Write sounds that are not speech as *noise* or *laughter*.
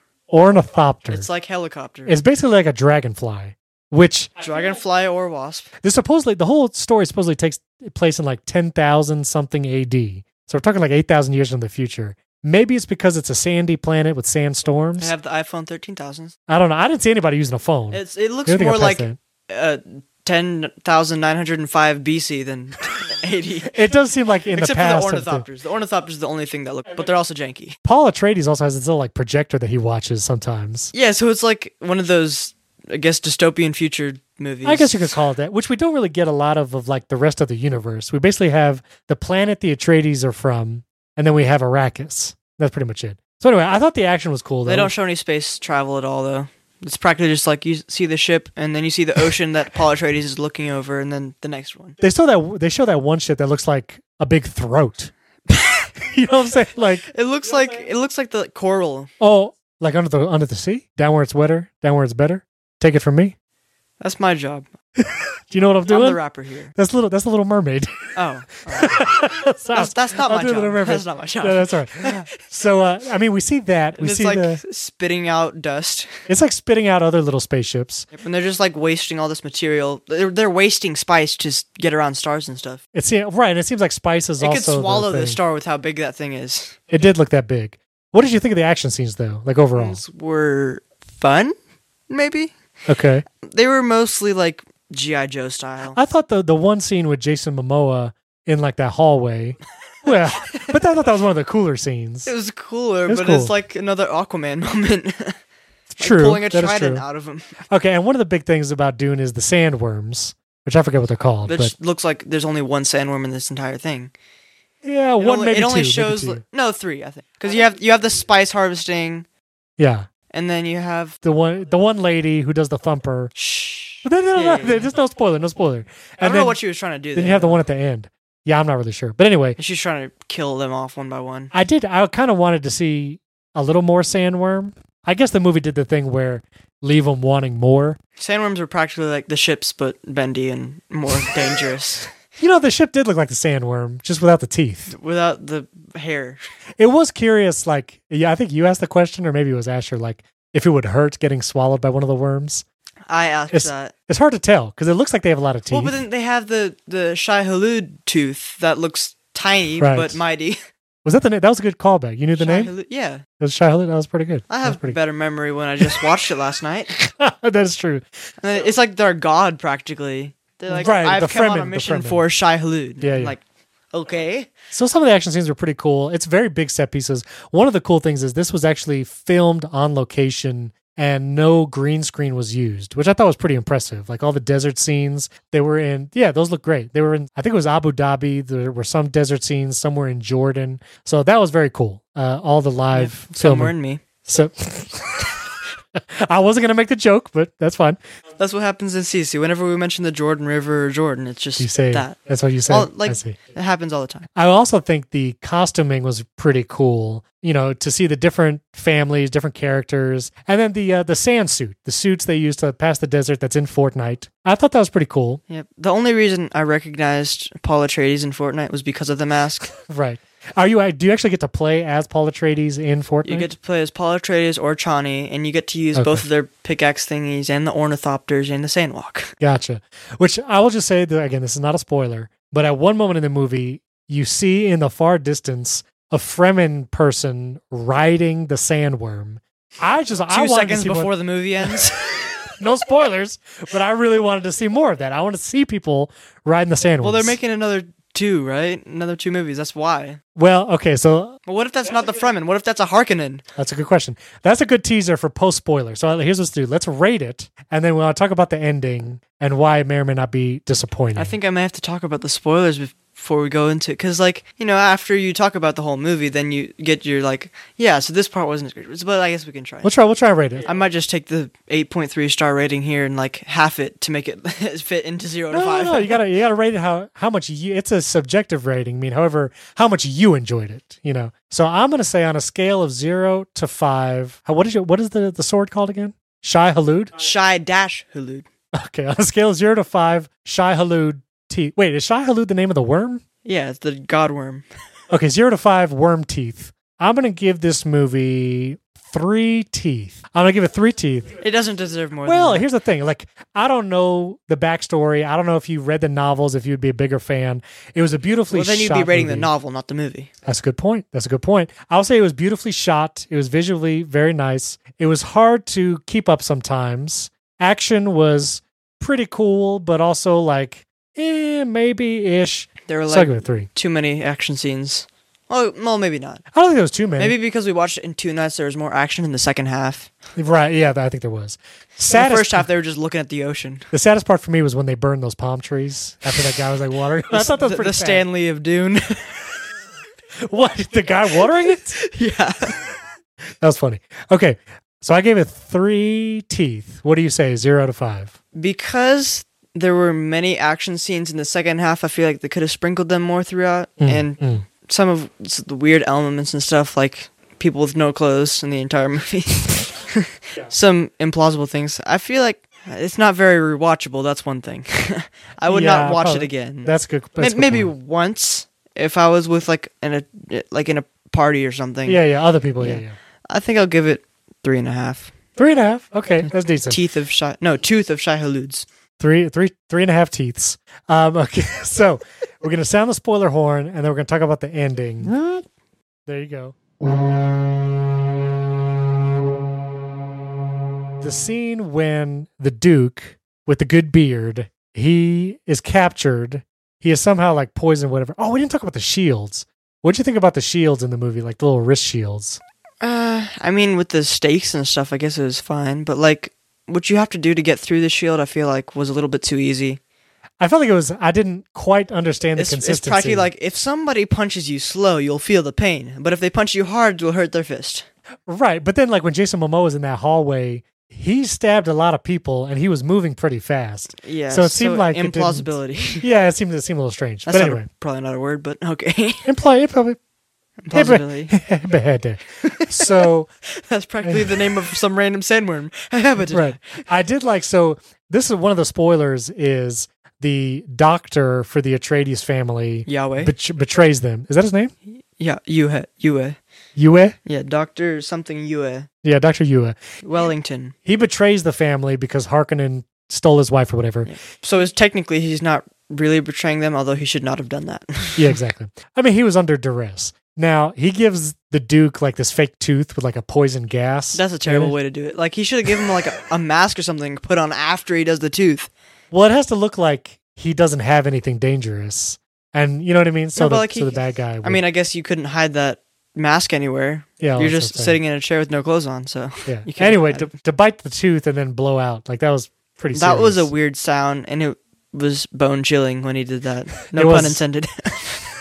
Ornithopter. It's like helicopter. it's basically like a dragonfly, which Dragonfly or wasp. this supposedly the whole story supposedly takes place in like 10,000 something AD. So we're talking like 8,000 years in the future. Maybe it's because it's a sandy planet with I sandstorms. have the iPhone 13000. I don't know. I didn't see anybody using a phone. It's it looks Anything more past like that. uh, 10,905 *laughs* BC than 80. it does seem like in the Except past. for the of the- ornithopters. The ornithopters are the only thing that look, but they're also janky. Paul Atreides also has this little like projector that he watches sometimes. Yeah, so it's like one of those, I guess, dystopian future movies. I guess you could call it that, which we don't really get a lot of of like the rest of the universe. We basically have the planet the Atreides are from, and then we have Arrakis. That's pretty much it. So anyway, I thought the action was cool. Though. They don't show any space travel at all, though. It's practically just like you see the ship, and then you see the ocean that Paul Atreides is looking over, and then the next one. they show that they show that one shit that looks like a big throat. *laughs* you know what I'm saying? Like It looks like it looks like the coral. oh, like under the under the sea, down where it's wetter, down where it's better. Take it from me. That's my job. Do you know what I'm I'm the doing? *laughs* rapper here. that's little. That's the Little Mermaid. *laughs* Oh, that's, that's, that's not my job. That's not my job. No, that's all right. *laughs* So uh, I mean, we see that. And We it's see like the. spitting out dust, It's like spitting out other little spaceships. and they're just like wasting all this material. They're, they're wasting spice to s- get around stars and stuff. It's right, and it seems like spice is It also. could swallow the the thing. star with how big that thing is. It did look that big. What did you think of the action scenes though? Like overall, Ones were fun, maybe. okay. They were mostly like GI Joe style. I thought the the one scene with Jason Momoa in like that *laughs* hallway. Well, but I thought that was one of the cooler scenes. It was cooler, It was but cool. it's like another Aquaman *laughs* moment. Like true. pulling a that is trident true. out of him, Okay, and one of the big things about Dune is the sandworms, which I forget what they're called, which but looks like there's only one sandworm in this entire thing. yeah, It Oh, one only, maybe it only two, maybe shows two. like- no three, I think, because you have you have the spice harvesting, yeah, and then you have the one the one lady who does the thumper. shh. But no, no, no, Yeah, no, yeah, yeah. just no spoiler, no spoiler. I don't then, know what she was trying to do. then you there. have the one at the end. Yeah, I'm not really sure, but anyway, And she's trying to kill them off one by one. I did. I kind of wanted to see a little more sandworm. I guess the movie did the thing where leave them wanting more. Sandworms are practically like the ships, but bendy and more *laughs* dangerous You know, the ship did look like the sandworm, just without the teeth. without the hair. It was curious, like, yeah, I think you asked the question, or maybe it was Asher, like, if it would hurt getting swallowed by one of the worms. I asked It's- that. It's hard to tell because it looks like they have a lot of teeth. Well, but then they have the the Shai Hulud tooth that looks tiny Right. but mighty. was that the name? That was a good callback. You knew the *laughs* Shai name? Hulud- Yeah, It was Shai Hulud? That was pretty good. I That was have pretty better memory when I just watched it last *laughs* night. good. that is true. And it's like they're god practically. They're like, Right, I've the come on a Fremen, the mission Fremen. for Shai Hulud. Yeah, yeah. Like, okay, So some of the action scenes were pretty cool. It's very big set pieces. One of the cool things is this was actually filmed on location and no green screen was used, which I thought was pretty impressive. Like all the desert scenes, they were in yeah, those look great. They were in I think it was Abu Dhabi. There were some desert scenes somewhere in Jordan. So that was very cool. Uh, all the live somewhere filming. in me. So *laughs* I wasn't gonna make the joke, but that's fine. That's what happens in CC. Whenever we mention the Jordan River or Jordan, it's just You say that. that's what you say. All, I like see. it happens all the time. I also think the costuming was pretty cool. You know, to see the different families, different characters, and then the uh, the sand suit, the suits they use to pass the desert that's in Fortnite. I thought that was pretty cool. Yep. The only reason I recognized Paul Atreides in Fortnite was because of *laughs* the mask. Right? Are you? uh, Do you actually get to play as Paul Atreides in Fortnite? You get to play as Paul Atreides or Chani, and you get to use Okay. both of their pickaxe thingies and the ornithopters and the sandwalk. Gotcha. Which I will just say that again, this is not a spoiler, but at one moment in the movie, you see in the far distance a Fremen person riding the sandworm. I just I *laughs* Two wanted seconds to see more- before the *laughs* movie ends. no spoilers, but I really wanted to see more of that. I want to see people riding the sandworms. well, they're making another two, right? Another two movies. That's why. Well, okay, so But what if that's not the Fremen? What if that's a Harkonnen? That's a good question. That's a good teaser for post spoiler. So uh, here's what let's do. Let's rate it, and then we'll talk about the ending and why it may or may not be disappointing. I think I may have to talk about the spoilers before we go into it, because like you know, after you talk about the whole movie, then you get your like, yeah. So this part wasn't as great, but I guess we can try. we'll try. We'll try and rate it. I might just take the eight point three star rating here and like half it to make it *laughs* fit into zero to No, no, five. no, you gotta you gotta rate it how how much you. It's a subjective rating. I mean, however, how much you enjoyed it. You know. So I'm gonna say on a scale of zero to five. How, what is your what is the the sword called again? Shai Halud. Shy dash Hulud. Okay, on a scale of zero to five, Shai Halud. Teeth. Wait, is Shai Halud the name of the worm? Yeah, it's the god worm. Okay, zero to five worm teeth. I'm gonna give this movie three teeth. I'm gonna give it three teeth. It doesn't deserve more. Well, than that. here's the thing. Like, I don't know the backstory. I don't know if you read the novels, if you'd be a bigger fan. It was a beautifully well, then you'd shot be rating the movie. novel, not the movie. That's a good point. That's a good point. I'll say it was beautifully shot. It was visually very nice. It was hard to keep up sometimes. Action was pretty cool, but also like eh, maybe ish. There were So I like give it a three. too many action scenes. Oh, well, maybe not. I don't think there was too many. Maybe because we watched it in two nights, there was more action in the second half. right? Yeah, I think there was. In the Saddest first half, they were just looking at the ocean. The saddest part for me was when they burned those palm trees after that guy was like watering. I thought that was *laughs* the, pretty the sad. Stanley of Dune. *laughs* What the guy watering it? yeah, That was funny. Okay, so I gave it three teeth. What do you say? Zero to five. because there were many action scenes in the second half. I feel like they could have sprinkled them more throughout, and mm. some of s- the weird elements and stuff, like people with no clothes in the entire *laughs* movie. some implausible things. I feel like it's not very rewatchable. That's one thing. *laughs* I would Yeah, not watch it probably. again. That's good. May- That's a good maybe point. once if I was with like in a like in a party or something. Yeah, yeah. Other people. Yeah, yeah. Yeah. I think I'll give it three and a half. Three and a half. Okay, that's decent. Mm. Teeth of shy no tooth of shy haludes. Three, three, three and a half teeths. Um, *laughs* okay, so we're gonna sound the spoiler horn, and then we're gonna talk about the ending. There you go. The scene when the Duke with the good beard, he is captured. He is somehow like poisoned, whatever. Oh, we didn't talk about the shields. What'd you think about the shields in the movie? Like the little wrist shields. Uh, I mean, with the stakes and stuff, I guess it was fine. But like, what you have to do to get through the shield, I feel like was a little bit too easy. I felt like it was I didn't quite understand the It's, it's consistency. practically like if somebody punches you slow, you'll feel the pain. But if they punch you hard, you'll hurt their fist. Right. But then like when Jason Momoa was in that hallway, he stabbed a lot of people and he was moving pretty *laughs* fast. Yeah. So it seemed like it didn't- *laughs* implausibility. Yeah, it seemed it seemed a little strange. That's but not a- anyway. probably not a word, but okay. Imply it probably *laughs* *laughs* Implausibility. Bad. so *laughs* That's practically the name of some random sandworm. *laughs* Habitat. right. I did like so this is one of the spoilers is the doctor for the Atreides family Yahweh. betr- betrays them. Is that his name? yeah, Yue. Yue. Yue? Yeah, Doctor something Yue. Yeah, Dr. Yue. Wellington. He betrays the family because Harkonnen stole his wife or whatever. So it's technically he's not really betraying them, although he should not have done that. Yeah, exactly. I mean, he was under duress. Now he gives the Duke like this fake tooth with like a poison gas. *laughs* That's a terrible in it. way to do it. Like he should have given him like a, a mask or something to put on after he does the tooth. Well, it has to look like he doesn't have anything dangerous, and you know what I mean. So, Yeah, but, the, like, so he- the bad guy. Would, I mean, I guess you couldn't hide that mask anywhere. yeah, You're that's just what I'm sitting in a chair with no clothes on, so saying. Yeah. you can't anyway, hide to, to bite the tooth and then blow out like that was pretty. that was a serious. weird sound, and it was bone chilling when he *laughs* did that. No It pun was. intended. *laughs*